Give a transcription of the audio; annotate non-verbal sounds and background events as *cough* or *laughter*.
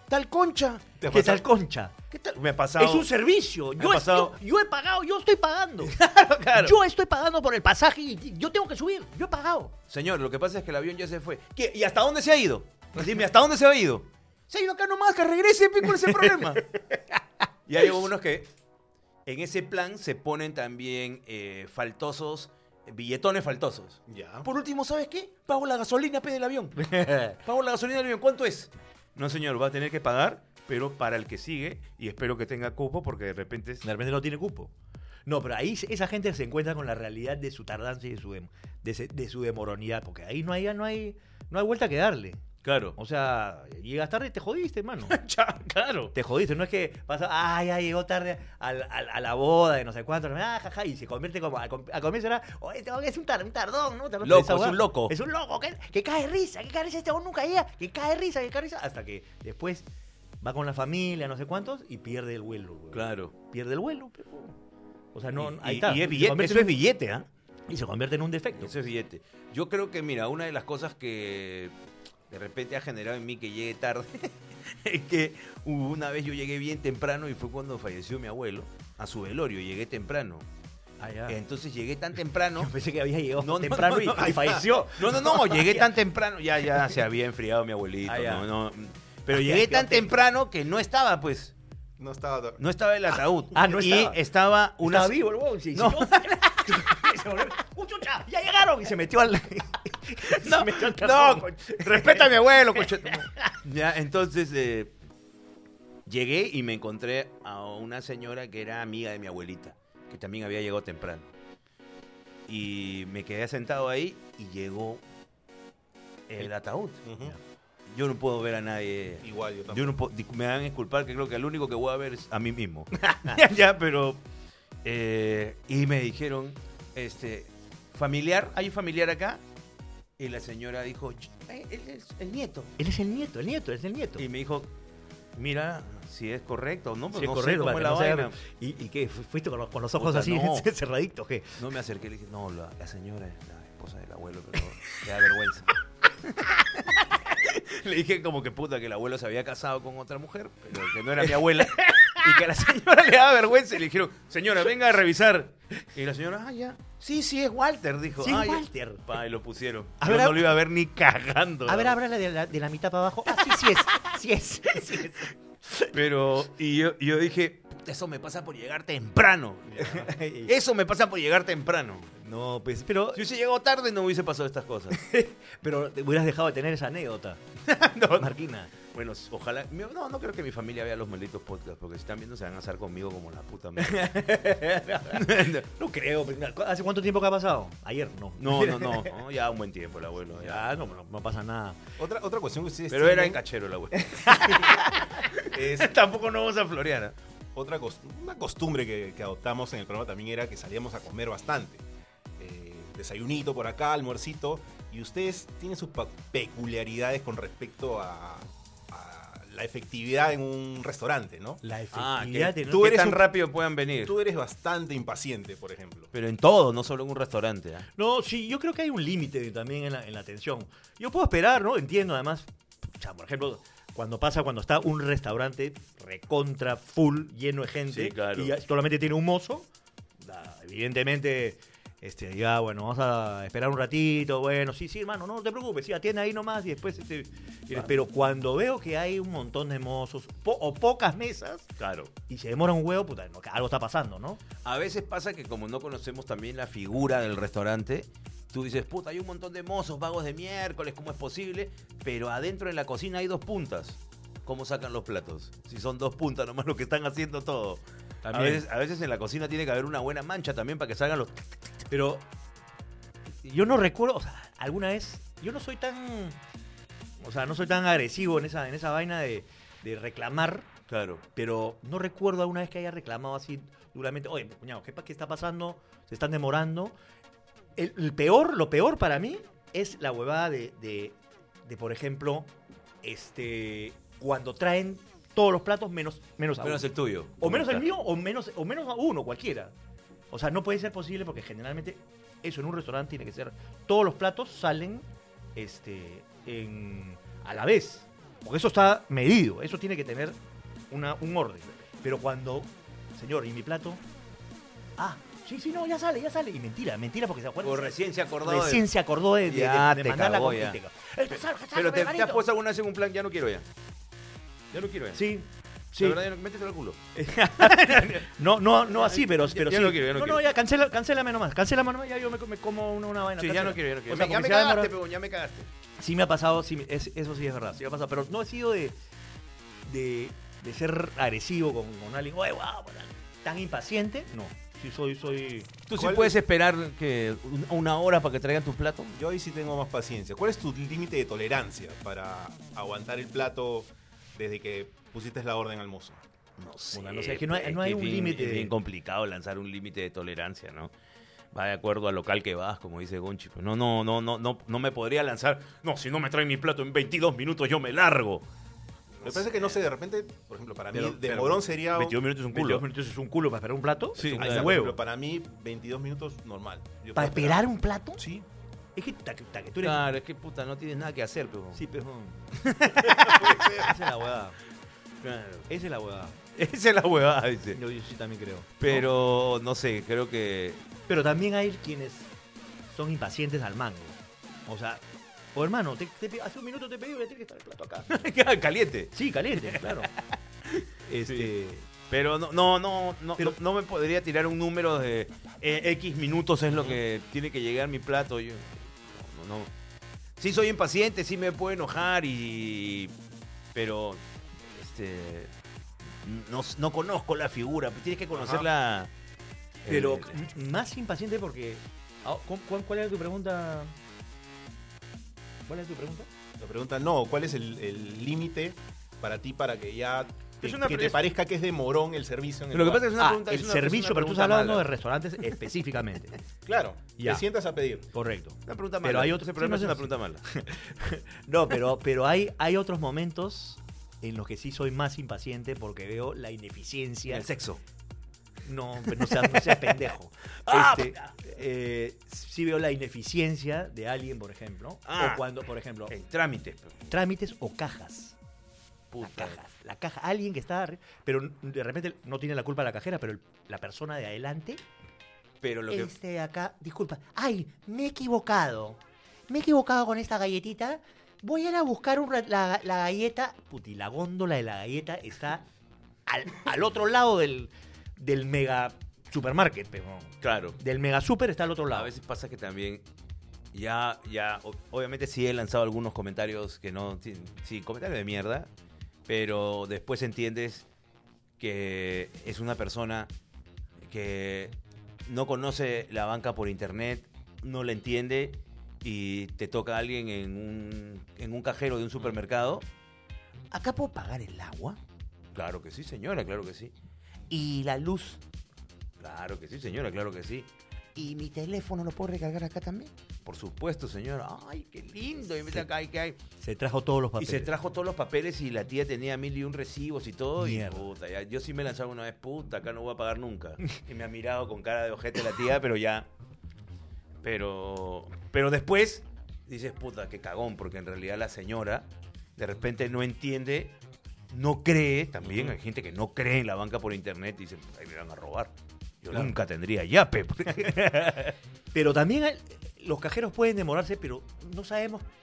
Tal concha. ¿Te ¿Qué pasa? tal concha? ¿Qué tal? Me ha pasado. Es un servicio. Yo, ha es- pasado- yo- yo he pagado, yo estoy pagando. claro. Yo estoy pagando por el pasaje y- y yo tengo que subir. Yo he pagado. Señor, lo que pasa es que el avión ya se fue. ¿Qué? ¿Y hasta dónde se ha ido? Pues Dime, ¿hasta dónde se ha ido? Se ha ido acá nomás, que regrese, pe, ¿cuál *laughs* es el problema? y hay algunos que en ese plan se ponen también eh, faltosos, billetones faltosos. Ya. Por último, ¿sabes qué? Pago la gasolina, pe, del avión. Pago la gasolina del avión, ¿cuánto es? Eh. No, señor, va a tener que pagar, pero para el que sigue, y espero que tenga cupo, porque de repente... es- De repente no tiene cupo. No, pero ahí esa gente se encuentra con la realidad de su tardanza y de su, dem- de, se- de su demoronidad, porque ahí no hay, no, hay, no hay vuelta que darle. Claro. O sea, llegas tarde y te jodiste, hermano. *laughs* Cha- claro. Te jodiste, no es que pasa, ah, ya llegó tarde al- al- a la boda de no sé cuánto, ah, jaja, y se convierte como, al, com- al comienzo era, "Oh, este huevón es un, tar- un tardón, ¿no? Tardón de Loco, esa es hueá". un loco. Es un loco, que, que cae risa, que cae risa, este huevón nunca llega, que cae risa, que cae risa, hasta que después va con la familia, no sé cuántos, y pierde el vuelo, huevón. Claro. Pierde el vuelo, pero, o sea, no, Y- ahí y- está. y es Se billete, convierte eso es en un- billete, ¿ah? Y se convierte en un defecto. Eso es billete. Yo creo que, mira, una de las cosas que de repente ha generado en mí que llegue tarde *laughs* es que hubo una vez yo llegué bien temprano y fue cuando falleció mi abuelo a su velorio. Llegué temprano. Ah, ya. Entonces llegué *laughs* tan temprano. Yo pensé que había llegado *laughs* No, no, temprano no, y- no, y, ahí está. falleció. No, no, no, *laughs* llegué Ya. tan temprano. Ya, ya se había enfriado mi abuelito. Ah, ya. no, no. *laughs* Pero Ah, ya, llegué ya tan te- temprano que no estaba, pues. No estaba. No estaba el ataúd. Ah, no estaba. Y estaba una. Una vivo el huevón, sí, sí. *laughs* No. Se volvió, ¡Uh, chucha! ¡Ya llegaron! Y se metió al. *laughs* se *laughs* No, metió al cajón. no, respeta a mi *laughs* abuelo, coche. Ya, entonces eh, llegué y me encontré a una señora que era amiga de mi abuelita, que también había llegado temprano. Y me quedé sentado ahí y llegó el ataúd. Ujú. Yo no puedo ver a nadie. Igual yo tampoco. Yo no puedo- dis- me van a disculpar que creo que el único que voy a ver es a mí mismo. *laughs* ya, ya, pero. eh, y me dijeron, este, familiar, ¿hay un familiar acá? Y la señora dijo, "Ch- eh, él es el nieto. Él es el nieto, el nieto, es el nieto. Y me dijo, mira si es correcto o no, pues Sí, no sé correcto, cómo para es la que no se vaina. haga- ¿Y, y qué? Fu- ¿Fuiste con los, con los ojos Puta, así no. *laughs* cerraditos? ¿Qué? No me acerqué, le dije, no, la, la señora es la esposa del abuelo, pero le da vergüenza. *laughs* le dije como que puta que el abuelo se había casado con otra mujer, pero que no era mi abuela, y que a la señora le daba vergüenza. Y le dijeron, señora, venga a revisar. Y la señora, ah, ya. Sí, sí, es Walter, dijo. Sí, es "Ah, ya". Walter. Pa, y lo pusieron. A Yo ver, no a- lo iba a ver ni cagando. A ver, ábrala de la, de la mitad para abajo. Ah, sí, sí es. Sí es. *laughs* *laughs* Sí es. Pero, y yo, y yo dije, puta, eso me pasa por llegar temprano. Eso me pasa por llegar temprano. no, pues, pero, Si hubiese llegado tarde no hubiese pasado estas cosas. pero te hubieras dejado de tener esa *laughs* anécdota, No, *laughs* Marquina. Bueno, s- ojalá. mi- No, no creo que mi familia vea los malditos podcasts, porque si están viendo se van a asar conmigo como la puta madre. No creo. Marquina. ¿Hace cuánto tiempo que ha pasado? Ayer, no. *laughs* No, no, *laughs* no, no, Ya un buen tiempo el abuelo. ya. Ya, no, no, no pasa nada. Otra, otra cuestión que ustedes Pero era en tienen cachero el *laughs* abuelo. *laughs* es Tampoco no vamos a florear. ¿ah? otra cos- una costumbre que, que adoptamos en el programa también era que salíamos a comer bastante. Eh, desayunito por acá, almuercito. Y ustedes tienen sus pa- peculiaridades con respecto a, a la efectividad en un restaurante, ¿no? La Ah, que, efectividad de que tú eres tan un- rápido puedan venir. Tú eres bastante impaciente, por ejemplo. Pero en todo, no solo en un restaurante. ¿ah? No, sí, yo creo que hay un límite también en la, en la atención. Yo puedo esperar, ¿no? Entiendo, además. O sea, por ejemplo, cuando pasa, cuando está un restaurante recontra, full, lleno de gente, Sí, claro. y ya solamente tiene un mozo, da, evidentemente, este, ya, bueno, vamos a esperar un ratito, bueno, sí, sí, hermano, no te preocupes, sí, atiende ahí nomás y después... este, tienes- Pero cuando veo que hay un montón de mozos po- o pocas mesas Claro. y se demora un huevo, puta, no, que algo está pasando, ¿no? A veces pasa que como no conocemos también la figura del restaurante, tú dices, puta, hay un montón de mozos, vagos de miércoles, ¿cómo es posible? Pero adentro en la cocina hay dos puntas. ¿Cómo sacan los platos? Si son dos puntas nomás lo que están haciendo todo. A También. veces, a veces en la cocina tiene que haber una buena mancha también para que salgan los... Pero yo no recuerdo, o sea, alguna vez, yo no soy tan O sea, no soy tan agresivo en esa, en esa vaina de, de reclamar, Claro. pero no recuerdo alguna vez que haya reclamado así duramente. Oye, cuñado, ¿qué, pa- qué está pasando? Se están demorando. El, el peor, lo peor para mí es la huevada de, de- de, por ejemplo, este, cuando traen todos los platos menos, menos a Menos uno. el tuyo. O menos el Claro. mío o menos, o menos a uno, cualquiera. O sea, no puede ser posible porque generalmente eso en un restaurante tiene que ser. Todos los platos salen este, en- a la vez. Porque eso está medido, eso tiene que tener una, un orden. Pero cuando, señor, ¿y mi plato? Ah, sí, sí, no, ya sale, ya sale. Y mentira, mentira porque se acuerda. O recién se acordó. de- Recién se acordó de, de, Ya de- de te mandar la cagó, comida. ya. Te cagó. Eh, que salga, que salga, Pero te, te has Margarito. puesto alguna vez en un plan, ya no quiero ya. Ya no quiero ya. Sí, sí. La verdad, ya no- métetelo al culo. No, no, no así, pero, pero ya sí. no quiero, ya no no, quiero. ya cancela, cancélame nomás. Cancélame nomás, ya yo me, co- me como una, una vaina. Sí, ya cancela. no quiero, ya no quiero. O sea, Ya me- ya como me si ya cagaste, demora- pero ya me cagaste. Sí me ha pasado, sí, me- es- eso sí es verdad, sí me ha pasado. Pero no he sido de, de, de ser agresivo con, con alguien. Oye, guau, guau, tan impaciente. No, sí soy, soy... ¿Tú sí ¿Cuál puedes esperar que un- una hora para que traigan tu plato? Yo ahí sí tengo más paciencia. ¿Cuál es tu límite de tolerancia para aguantar el plato desde que pusiste la orden al mozo? No sé. no sé, es que no hay- pe, no hay es un bien- límite. Es bien complicado lanzar un límite de tolerancia, ¿no? Va de acuerdo al local que vas, como dice Gonchi. pues, No, no, no, no, no, no me podría lanzar. No, si no me traen mi plato en 22 minutos, yo me largo. Me parece que no sé, de repente, por ejemplo, para mí, Pero- de pero- morón sería. 22 minutos es un culo. 22 minutos es un culo para esperar un plato. Sí, Es un Ahí está, por huevo. ejemplo, para mí, 22 minutos normal. Yo ¿Para puedo esperar un plato? Sí. Es que, ta- que- ta- que tú eres... Claro, es que puta, no tienes nada que hacer, pero. Sí, pero... *laughs* Esa es la huevada. Esa es la huevada. Esa es la huevada, dice. Yo, yo sí también creo. Pero no sé, creo que. *laughs* Pero también hay quienes son impacientes al mango. O sea, o hermano, te, te pe- hace un minuto te pedí, ya tiene que estar el plato *laughs* acá. Caliente. Sí, caliente, claro. Este, Pero no, no, no, no, Pero- no, no me podría tirar un número de eh, X minutos es lo Eh, que tiene que llegar mi plato. Yo, no, no, no. Sí soy impaciente, sí me puedo enojar y. Pero. Este. No, no conozco la figura, tienes que conocerla. pero Eh, m- más impaciente porque. ah, ¿cu- cuál, cuál era tu pregunta? ¿Cuál era tu pregunta? Me preguntan, no, ¿cuál es el el límite para ti para que ya. te- Es una que pre- te es- parezca que es de morón el servicio en el Lo que pasa lugar. es una Ah, pregunta- el es una- es una servicio, pero tú pregunta estás hablando mala. de *laughs* restaurantes específicamente. Claro, Ya. te sientas a pedir. Correcto. Una pregunta mala. Pero hay otro- Ese programa sí, no es sé, una pregunta mala. No, *laughs* pero, pero hay, hay otros momentos en los que sí soy más impaciente porque veo la ineficiencia. El sexo. No, pero no seas, no seas pendejo. *laughs* Ah, Este, eh, sí veo la ineficiencia de alguien, por ejemplo. Ah. o cuando, por ejemplo, En trámites. trámites o cajas. La caja, la caja. Alguien que está... arri- Pero de repente no tiene la culpa la cajera, pero el- la persona de adelante... Pero lo que. Este de acá... Disculpa. ¡Ay! Me he equivocado. Me he equivocado con esta galletita. Voy a ir a buscar un ra- la, la galleta. Puti, la góndola de la galleta está al, al otro lado del, del mega supermarket, pero Claro. del mega super está al otro A lado. veces pasa que también ya, ya, o- obviamente sí he lanzado algunos comentarios que no, ti- sí, comentarios de mierda, pero después entiendes que es una persona que no conoce la banca por internet, no la entiende y te toca a alguien en un, en un cajero de un supermercado. Acá puedo pagar el agua Claro que sí, señora, claro que sí. y la luz. Claro que sí, señora, claro que sí. Y mi teléfono lo puedo recargar acá también. Por supuesto, señora. Ay, qué lindo. Y mete acá, ay, que hay. Se trajo todos los Y papeles. se trajo todos los papeles y la tía tenía mil y un recibos y todo. Mierda. Y puta, ya, yo sí me lanzaba una vez, puta, acá no voy a pagar nunca. Y me ha mirado con cara de ojete la tía, pero ya. Pero. Pero después dices, puta, qué cagón, porque en realidad la señora de repente no entiende, no cree. También hay gente que no cree en la banca por internet y dice, ahí me van a robar. Yo Claro. nunca tendría yape. Pero también hay- los cajeros pueden demorarse, pero no sabemos.